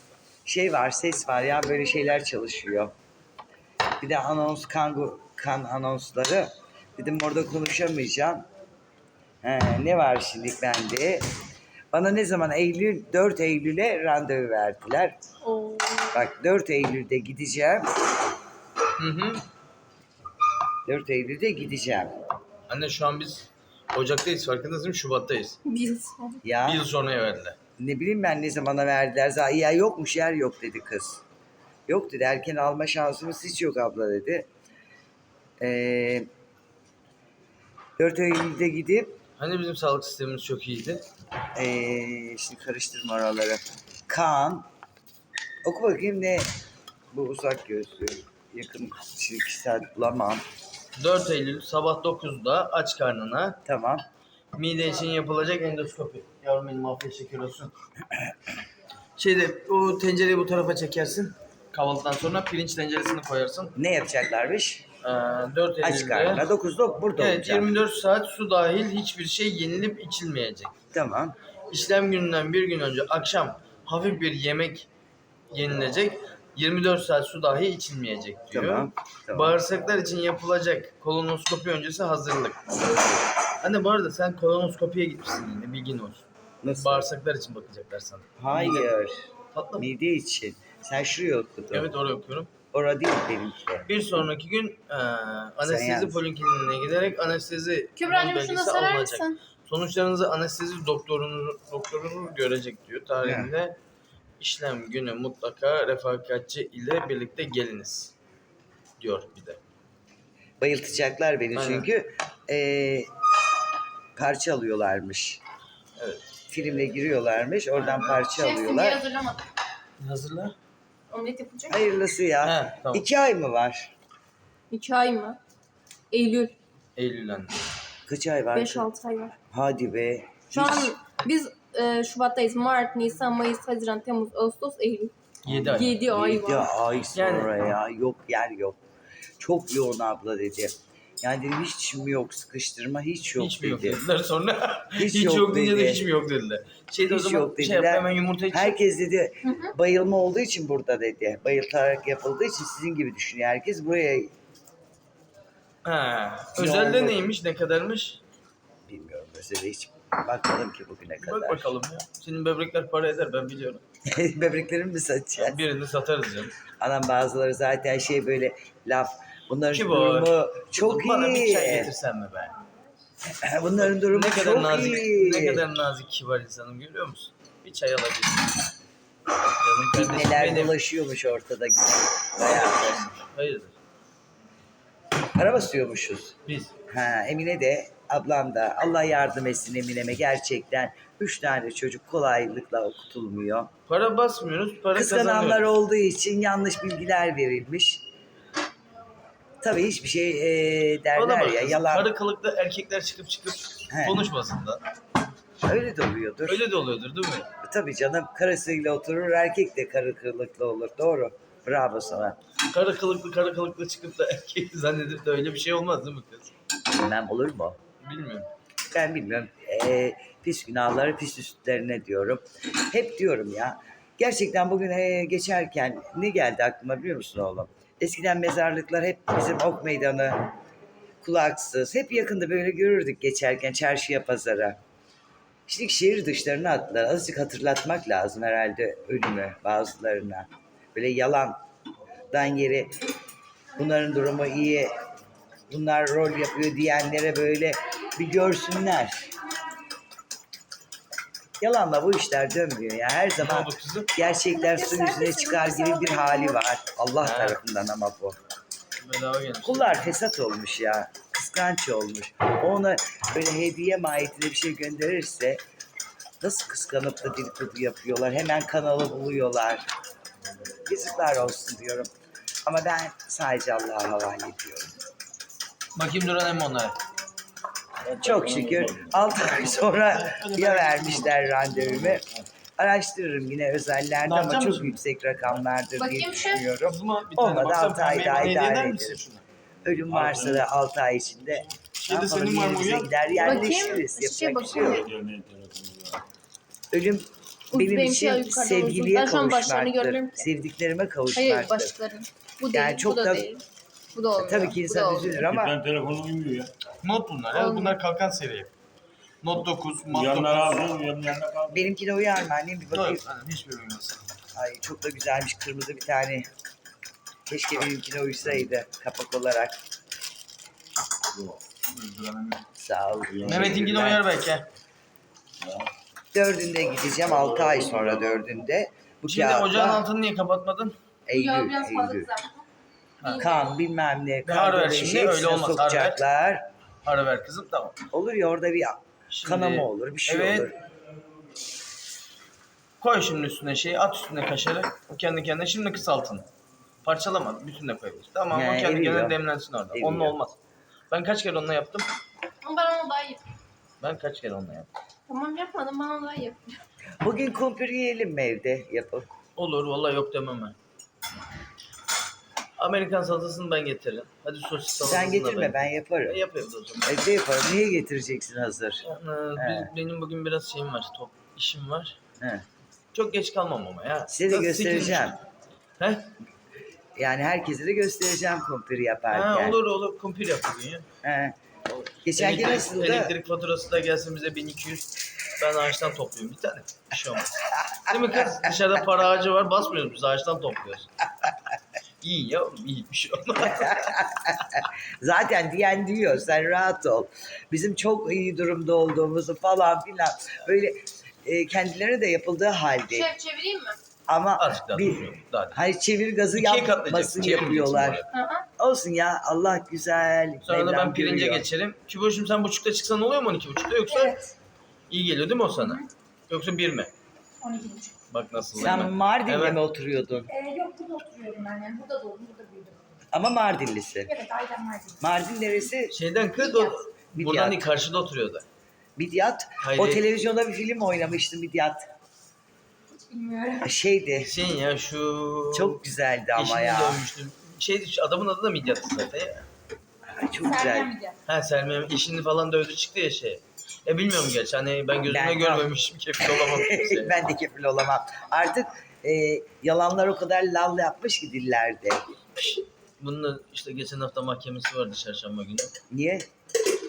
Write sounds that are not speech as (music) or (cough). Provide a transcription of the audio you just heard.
şey var, ses var ya böyle şeyler çalışıyor. Bir de anons, kan, kan anonsları. Dedim orada konuşamayacağım. He, ne var şimdi bende? Bana ne zaman Eylül, 4 Eylül'e randevu verdiler. Oo. Bak 4 Eylül'de gideceğim. Hı hı. 4 Eylül'de gideceğim. Anne şu an biz Ocak'tayız farkındasın değil mi? Şubat'tayız. Bir yıl sonra. Ya Bir yıl sonra verdiler. ne bileyim ben ne zamana verdiler. Zaten ya yokmuş yer yok dedi kız. Yok dedi erken alma şansımız hiç yok abla dedi. Ee, 4 Eylül'de gidip Hani bizim sağlık sistemimiz çok iyiydi. ee, şimdi karıştırma oraları. Kan oku bakayım ne bu uzak gözlü yakın şimdi saat bulamam. 4 Eylül sabah 9'da aç karnına Tamam. mide için yapılacak endoskopi. Yavrum benim afiyet şeker olsun. Şeyde o tencereyi bu tarafa çekersin. Kahvaltıdan sonra pirinç tenceresini koyarsın. Ne yapacaklarmış? Ee, 4 Aç karnına 9'da burada evet, olacağım. 24 saat su dahil hiçbir şey yenilip içilmeyecek. Tamam. İşlem gününden bir gün önce akşam hafif bir yemek yenilecek. 24 saat su dahi içilmeyecek diyor. Tamam. tamam. Bağırsaklar için yapılacak kolonoskopi öncesi hazırlık. Anne bu arada sen kolonoskopiye gitmişsin yine bilgin olsun. Nasıl? Bağırsaklar için bakacaklar sana. Hayır. Tatlı mı? Mide için. Sen şuraya okudun. Evet oraya okuyorum. Orada değil benimki. Bir sonraki gün e, anestezi polikliniğine giderek anestezi Kübra'cığım şunu belgesi alınacak. mısın? Sonuçlarınızı anestezi doktorunuz, doktorunuz görecek diyor. Tarihinde işlem günü mutlaka refakatçi ile birlikte geliniz diyor bir de. Bayıltacaklar beni Aynen. çünkü eee parça alıyorlarmış. Evet. Filmle giriyorlarmış. Oradan parça Şefsin diye alıyorlar. hazırlamadım. Hazırla. Omlet yapacak. Hayırlısı ya. He, tamam. İki ay mı var? İki ay mı? Eylül. Eylül anne. Kaç ay var? 5-6 ay var. Hadi be. Şu an biz e, Şubat'tayız. Mart, Nisan, Mayıs, Haziran, Temmuz, Ağustos, Eylül. 7 ay. 7 ay Yedi var. ay sonra Yani- ya. Yok yer yok. Çok yoğun abla dedi. Yani dedim hiç mi yok sıkıştırma hiç yok hiç yok dedi. dediler sonra (laughs) Hiç hiç, yok yok, deyince de dedi. hiç mi yok dediler. Şeyde o Hiç zaman yok şey dediler. hemen yumurta için. Herkes dedi bayılma olduğu için burada dedi. Bayıltarak yapıldığı için sizin gibi düşünüyor. Herkes buraya Ha, özelde oldu? neymiş ne kadarmış? bilmiyorum mesela hiç bakmadım ki bugüne kadar. Bak bakalım ya. Senin böbrekler para eder ben biliyorum. (laughs) Böbreklerimi mi satacağız? Birini satarız canım. Anam bazıları zaten şey böyle laf. Bunların Kibar. durumu çok Bana bir çay iyi. getirsen mi be? (laughs) Bunların durumu Ne kadar çok nazik, iyi. ne kadar nazik kibar insanım görüyor musun? Bir çay alabilirsin. Canım kardeşim Neler benim. dolaşıyormuş ortada. Bayağı. Hayırdır? Para basıyormuşuz. Biz. Ha, Emine de ablam da Allah yardım etsin Emine'me gerçekten. Üç tane çocuk kolaylıkla okutulmuyor. Para basmıyoruz, para Kıskananlar kazanıyoruz. olduğu için yanlış bilgiler verilmiş. Tabii hiçbir şey e, derler ya yalan. Karı kılıkta erkekler çıkıp çıkıp He. konuşmasın da. Öyle de oluyordur. Öyle de oluyordur değil mi? Tabii canım karısıyla oturur erkek de karı kılıklı olur. Doğru. Bravo sana. Karı kılıklı karı kılıklı çıkıp da erkek (laughs) zannedip de öyle bir şey olmaz değil mi kız? Bilmem olur mu? Bilmiyorum. Ben bilmiyorum. Ee, pis günahları pis üstlerine diyorum. Hep diyorum ya. Gerçekten bugün ee, geçerken ne geldi aklıma biliyor musun oğlum? Eskiden mezarlıklar hep bizim ok meydanı, kulaksız. Hep yakında böyle görürdük geçerken çarşıya pazara. Şimdi şehir dışlarına attılar. Azıcık hatırlatmak lazım herhalde ölümü bazılarına. Böyle yalandan yeri bunların durumu iyi, bunlar rol yapıyor diyenlere böyle bir görsünler. Yalanla bu işler dönmüyor ya. Her zaman oldu kızım? gerçekler su yüzüne çıkar gibi bir hali var. Allah Ha. tarafından ama bu. Bedava gelmiş. Kullar fesat olmuş ya. Kıskanç olmuş. Ona böyle hediye mahiyetinde bir şey gönderirse nasıl kıskanıp da dedikodu yapıyorlar. Hemen kanalı buluyorlar. Yazıklar olsun diyorum. Ama ben sadece Allah'a havale ediyorum. Bakayım duran hem onlara. Çok şükür 6 ay sonra ya vermişler randevumu. Araştırırım yine özellerde ama çok yüksek rakamlardır diye Bakayım şu. düşünüyorum. Olmadı, baksana, altı ay pembe daha idare eder ederim. Ölüm varsa da 6 ay içinde ne Şeyde yapalım senin var mı yerimize uyan? gider yerleşiriz. Bakayım, Yapacak şey bir şey yok. Ölüm benim benimki için yukarıdan uzun. sevgiliye Ben şu an başlarını kavuşmaktır. ki. Sevdiklerime Hayır kavuşmaktır. başların. Bu değil, Yani çok bu da, da- değil. Bu da olmuyor. Tabii ki bu da insan olmuyor. üzülür ama Ben telefonu uymuyor ya. Not bunlar ya. Olmuyor. Bunlar kalkan seri. Not 9, Mat 9. Yanına aldım, yanına kaldım. benimkine uyar mı annem bir bakayım. Yok, hani hiçbir uyumasın. Ay çok da güzelmiş kırmızı bir tane. Keşke benimkine uysaydı kapak olarak. Sağ ol. Mehmet'inkine uyar belki. ha. Dördünde gideceğim. Altı ay sonra dördünde. Bu Şimdi kağıtla ocağın altını niye kapatmadın? Ya Eylül, biraz fazla Eylül. kızartma. Kan bilmem ne. Ara ver Kan şimdi, şimdi öyle olmaz, ara ver. Sokacaklar. Ara ver kızım tamam. Olur ya orada bir Şimdi, kanama olur. Bir şey evet. olur. Koy şimdi üstüne şeyi, at üstüne kaşarı. O kendi kendine şimdi kıs altını. Parçalama, bütün de koyabilirsin. Tamam Yani o kendi eriyor. kendine demlensin orada. Eriyor. Onunla olmaz. Ben kaç kere onunla yaptım? Ama ben onu daha iyi Ben kaç kere onunla yaptım? Tamam yapmadım ben onu daha iyi. Bugün kumpir yiyelim mi evde yapıp? Olur vallahi yok demem ben. Amerikan salatasını ben getiririm. Hadi sosis salatasını Sen getirme ben yaparım. E, yapayım o zaman. Evde yaparım. Niye getireceksin hazır? Yani, He. biz- benim bugün biraz şeyim var, top işim var. He. Çok geç kalmam ama ya. Size de göstereceğim. buçuk. He? Yani herkese de göstereceğim kumpir Ha, yaparken. olur olur kumpir yap bugün ya. He. Geçen gün elektrik, nasıldı? elektrik faturası da gelsin bize 1200. Ben ağaçtan topluyorum bir tane. Bir şey olmaz. Değil mi kız? Dışarıda para ağacı var basmıyoruz biz ağaçtan topluyoruz. İyi ya iyi bir şey olmaz. Zaten diyen diyor sen rahat ol. Bizim çok iyi durumda olduğumuzu falan filan. Böyle e, kendilerine de yapıldığı halde. Şef çevireyim mi? Ama Azıcık daha bir. Daha hayır çevir gazı İkiye yapmasın katlayacaksın. çevirmeyeceksin yapıyorlar. böyle. Hı hı. Olsun ya Allah güzel. Sonra da Mevlam ben pirince görüyor. geçerim. Küboşum sen buçukta çıksan oluyor mu 12 buçukta yoksa Evet. iyi geliyor değil mi o sana? Yoksa bir mi? 12.5. Bak nasıl Sen. Mardin'de Hemen. mi oturuyordun? Ee, yok burada oturuyorum ben yani. Burada doğdum, burada büyüdüm. Ama Mardinlisin. Evet, ailem Mardin. Mardin neresi? Şeyden kız o Midyat. buradan değil karşıda oturuyordu. Midyat. Hayır. O televizyonda bir film oynamıştı Midyat. Hiç bilmiyorum. Şeydi. Şey ya şu Çok güzeldi ama eşini ya. dövmüştüm. Şey adamın adı da Midyat'tı zaten ya. Ay, Çok güzel. Sergen mi Ha Selmi eşini falan dövdü çıktı ya şey. E bilmiyorum gerçi hani ben gözümle Ben- görmemişim kefil olamam kimseye. (laughs) ben de kefil olamam. Artık e, yalanlar o kadar lal yapmış ki dillerde. Bunun da işte geçen hafta mahkemesi vardı çarşamba günü. Niye?